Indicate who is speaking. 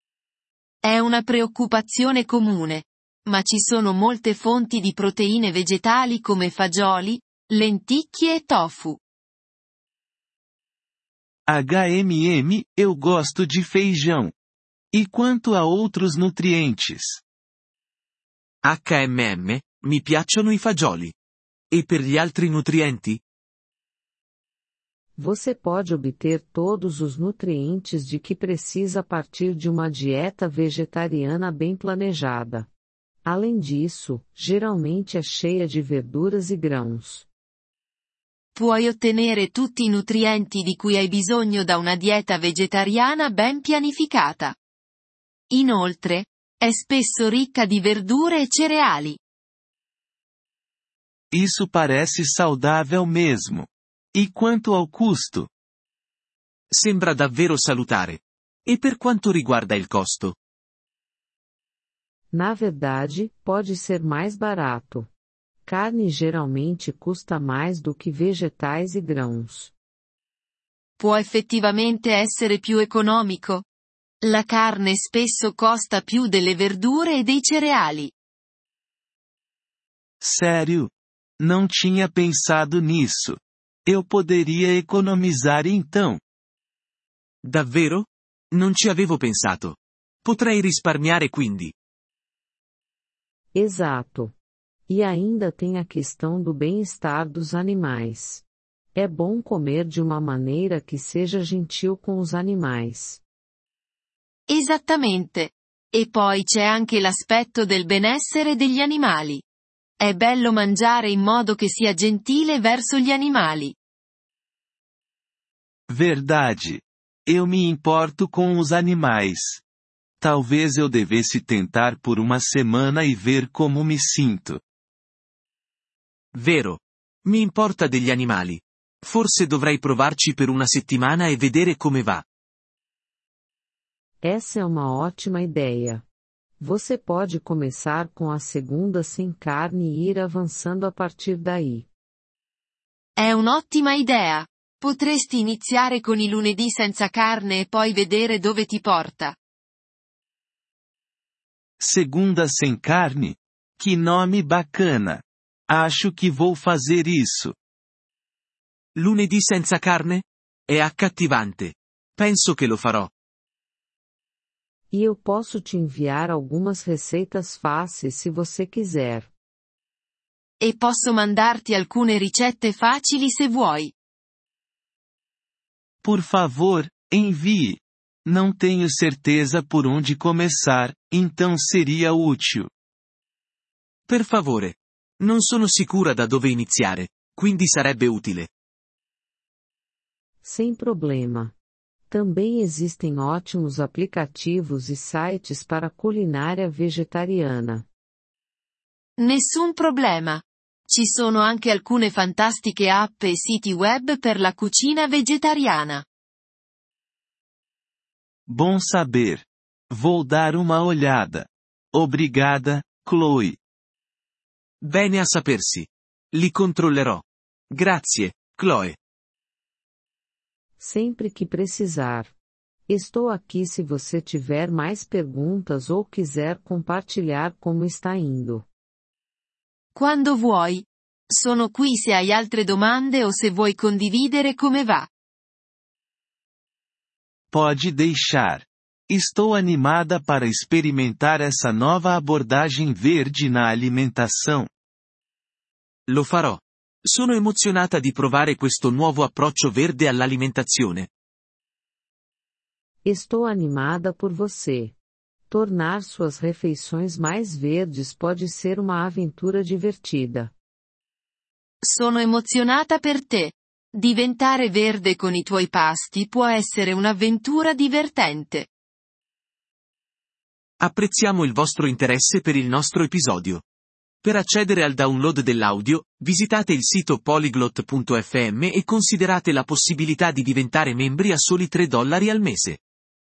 Speaker 1: È una preoccupazione comune. Ma ci sono molte fonti di proteine vegetali come fagioli, lenticchie e tofu.
Speaker 2: HMM, eu gosto de feijão. E quanto a outros nutrientes?
Speaker 3: HMM, mi piacciono i fagioli. E per gli altri nutrienti?
Speaker 4: Você pode obter todos os nutrientes de que precisa a partir de uma dieta vegetariana bem planejada. Além disso, geralmente é cheia de verduras e grãos.
Speaker 1: Puoi ottenere tutti i nutrienti di cui hai bisogno da una dieta vegetariana ben pianificata. Inoltre, è spesso ricca di verdure e cereali.
Speaker 2: Isso parece saudável mesmo. E quanto ao custo?
Speaker 3: Sembra davvero salutare. E per quanto riguarda il costo?
Speaker 4: Na verdade, pode ser mais barato. Carne geralmente custa mais do que vegetais e grãos.
Speaker 1: Può effettivamente essere più economico. La carne spesso costa più delle verdure e dei cereali.
Speaker 2: Sério? Não tinha pensado nisso. Eu poderia economizar então.
Speaker 3: Davvero? Non ci avevo pensato. Potrei risparmiare quindi.
Speaker 4: Exato. E ainda tem a questão do bem-estar dos animais. É bom comer de uma maneira que seja gentil com os animais.
Speaker 1: Esattamente. E poi c'è anche l'aspetto del benessere degli animali. È bello mangiare in modo che sia gentile verso gli animali.
Speaker 2: Verdade. Eu me importo com os animais. Talvez eu devesse tentar por uma semana e ver como me sinto.
Speaker 3: Vero. Mi importa degli animali. Forse dovrei provarci per una settimana e vedere come va.
Speaker 4: Essa é uma ótima ideia. Você pode começar com a segunda sem carne e ir avançando a partir daí.
Speaker 1: È un'ottima idea. Potresti iniziare con i lunedì senza carne e poi vedere dove ti porta.
Speaker 2: Segunda sem carne? Que nome bacana! Acho que vou fazer isso.
Speaker 3: Lunedì senza carne? È accattivante. Penso che lo farò.
Speaker 4: E eu posso te enviar algumas receitas fáceis se você quiser.
Speaker 1: E posso mandarti alcune ricette facili se vuoi.
Speaker 2: Por favor, envie. Não tenho certeza por onde começar, então seria útil.
Speaker 3: Per favore. Non sono sicura da dove iniziare, quindi sarebbe utile.
Speaker 4: Sem problema. Também existem ótimos aplicativos e sites para culinária vegetariana.
Speaker 1: Nessun problema. Ci sono anche alcune fantastiche app e siti web per la cucina vegetariana.
Speaker 2: Bom saber. Vou dar uma olhada. Obrigada, Chloe.
Speaker 3: Bene a sapersi. Li controllerò. Grazie, Chloe.
Speaker 4: Sempre que precisar. Estou aqui se você tiver mais perguntas ou quiser compartilhar como está indo.
Speaker 1: Quando vuoi. Sono qui se hai altre domande o se vuoi condividere come va.
Speaker 2: Pode deixar. Estou animada para experimentar essa nova abordagem verde na alimentação.
Speaker 3: Lo farò. Sono emozionata di provare questo nuovo approccio verde all'alimentazione.
Speaker 4: Estou animada por você. Tornar suas refeições mais verdes pode ser uma aventura divertida.
Speaker 1: Sono emozionata per te. Diventare verde con i tuoi pasti può essere un'avventura divertente.
Speaker 3: Apprezziamo il vostro interesse per il nostro episodio. Per accedere al download dell'audio, visitate il sito polyglot.fm e considerate la possibilità di diventare membri a soli 3 dollari al mese.